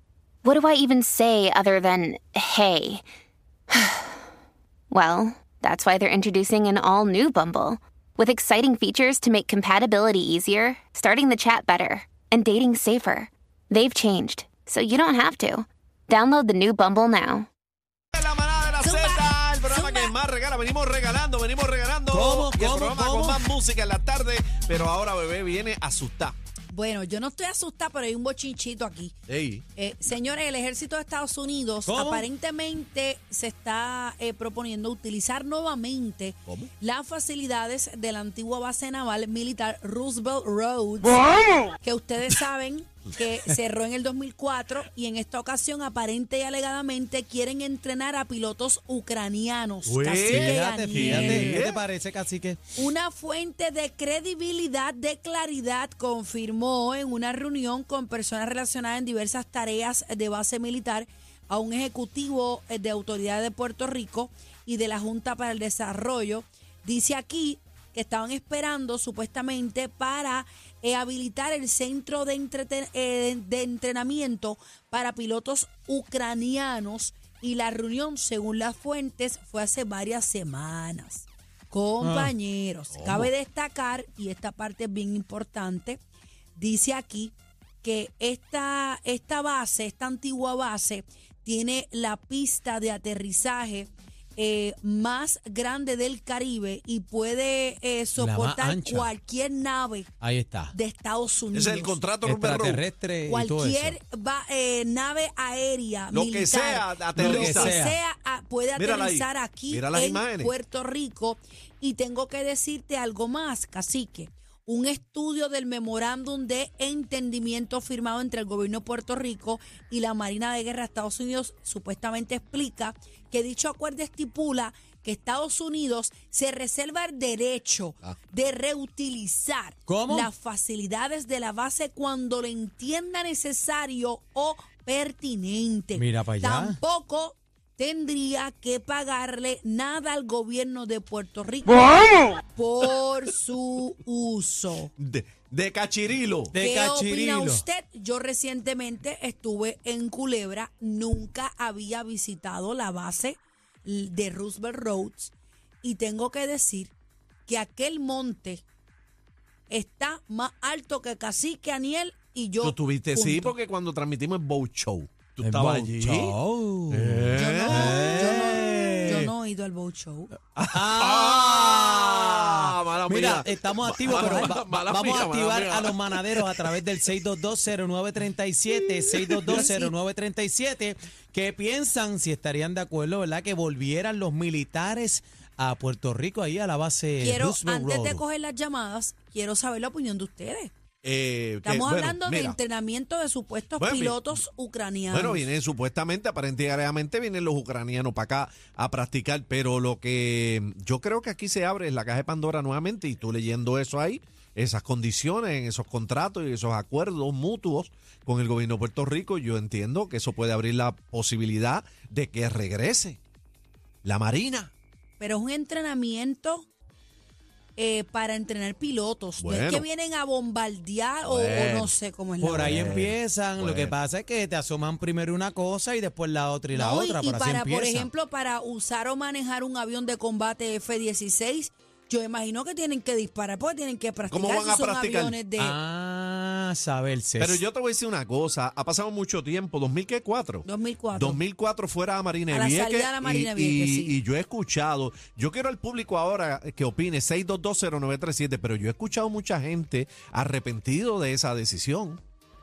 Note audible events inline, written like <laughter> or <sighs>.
what do I even say other than hey? <sighs> well, that's why they're introducing an all new Bumble with exciting features to make compatibility easier, starting the chat better, and dating safer. They've changed, so you don't have to. Download the new Bumble now. Venimos regalando, venimos regalando. ¿Cómo, Y el cómo, programa cómo? con más música en la tarde, pero ahora bebé viene asustada. Bueno, yo no estoy asustada, pero hay un bochinchito aquí. Ey, Eh, señores, el ejército de Estados Unidos ¿Cómo? aparentemente se está eh, proponiendo utilizar nuevamente ¿Cómo? las facilidades de la antigua base naval militar Roosevelt Roads, que ustedes saben que cerró en el 2004 y en esta ocasión aparente y alegadamente quieren entrenar a pilotos ucranianos. Cacique Fíjate, fíjate. ¿Qué te parece, cacique? Una fuente de credibilidad, de claridad, confirmó en una reunión con personas relacionadas en diversas tareas de base militar a un ejecutivo eh, de autoridad de Puerto Rico y de la Junta para el Desarrollo. Dice aquí que estaban esperando supuestamente para eh, habilitar el centro de, entreten- eh, de entrenamiento para pilotos ucranianos y la reunión, según las fuentes, fue hace varias semanas. Compañeros, cabe destacar, y esta parte es bien importante, dice aquí que esta, esta base, esta antigua base, tiene la pista de aterrizaje eh, más grande del Caribe y puede eh, soportar cualquier nave Ahí está. de Estados Unidos. ese es el contrato. Extraterrestre y todo Cualquier eso. va- eh, nave aérea, Lo que militar, sea, aterriza. lo que sea. ah, puede aterrizar aquí en imágenes. Puerto Rico. Y tengo que decirte algo más, cacique. Un estudio del memorándum de entendimiento firmado entre el gobierno de Puerto Rico y la Marina de Guerra de Estados Unidos supuestamente explica que dicho acuerdo estipula que Estados Unidos se reserva el derecho Ah. de reutilizar ¿Cómo? las facilidades de la base cuando lo entienda necesario o pertinente. Mira pa' allá. Tampoco tendría que pagarle nada al gobierno de Puerto Rico por su uso. De, de cachirilo. De ¿Qué cachirilo. opina usted? Yo recientemente estuve en Culebra, nunca había visitado la base de Roosevelt Roads y tengo que decir que aquel monte está más alto que Cacique Aniel y yo. Tú tuviste, sí, porque cuando transmitimos el Boat Show, tú estabas allí. show. Eh. Yo no, yo no, Eh. yo no he ido al boat show. Ah, <laughs> mala Mira, mía. estamos activos, Mala- pero mala- va- mala vamos mía, a mala activar mía. a los manaderos a través del 6220937, 6220937, que piensan si estarían de acuerdo, ¿verdad? Que volvieran los militares a Puerto Rico, ahí a la base Quiero, Roosevelt antes de Road. coger las llamadas, quiero saber la opinión de ustedes. Eh, que, Estamos bueno, hablando de entrenamiento de supuestos Bueno, mi- pilotos ucranianos. Bueno, vienen supuestamente, aparentemente vienen los ucranianos para acá a practicar, pero lo que yo creo que aquí se abre es la caja de Pandora nuevamente y tú leyendo eso ahí, esas condiciones, esos contratos y esos acuerdos mutuos con el gobierno de Puerto Rico, yo entiendo que eso puede abrir la posibilidad de que regrese la Marina. Pero es un entrenamiento eh, para entrenar pilotos. No es que vienen a bombardear o- o, Bueno. no sé cómo es la Por ahí cosa. empiezan, lo que pasa es que te asoman primero una cosa y después la otra y la No, y- otra, y así para, por empieza. ejemplo, para usar o manejar un avión de combate F-16, yo imagino que tienen que disparar porque tienen que practicar ¿Cómo van si a son practicar? aviones de Saberse. Pero yo te voy a decir una cosa, ha pasado mucho tiempo, ¿2004? 2004. 2004 fuera a Marina A la Vieques salida de la Marina y, Vieques, y- sí. y yo he escuchado, yo quiero al público ahora que opine 6220937, pero yo he escuchado mucha gente arrepentido de esa decisión.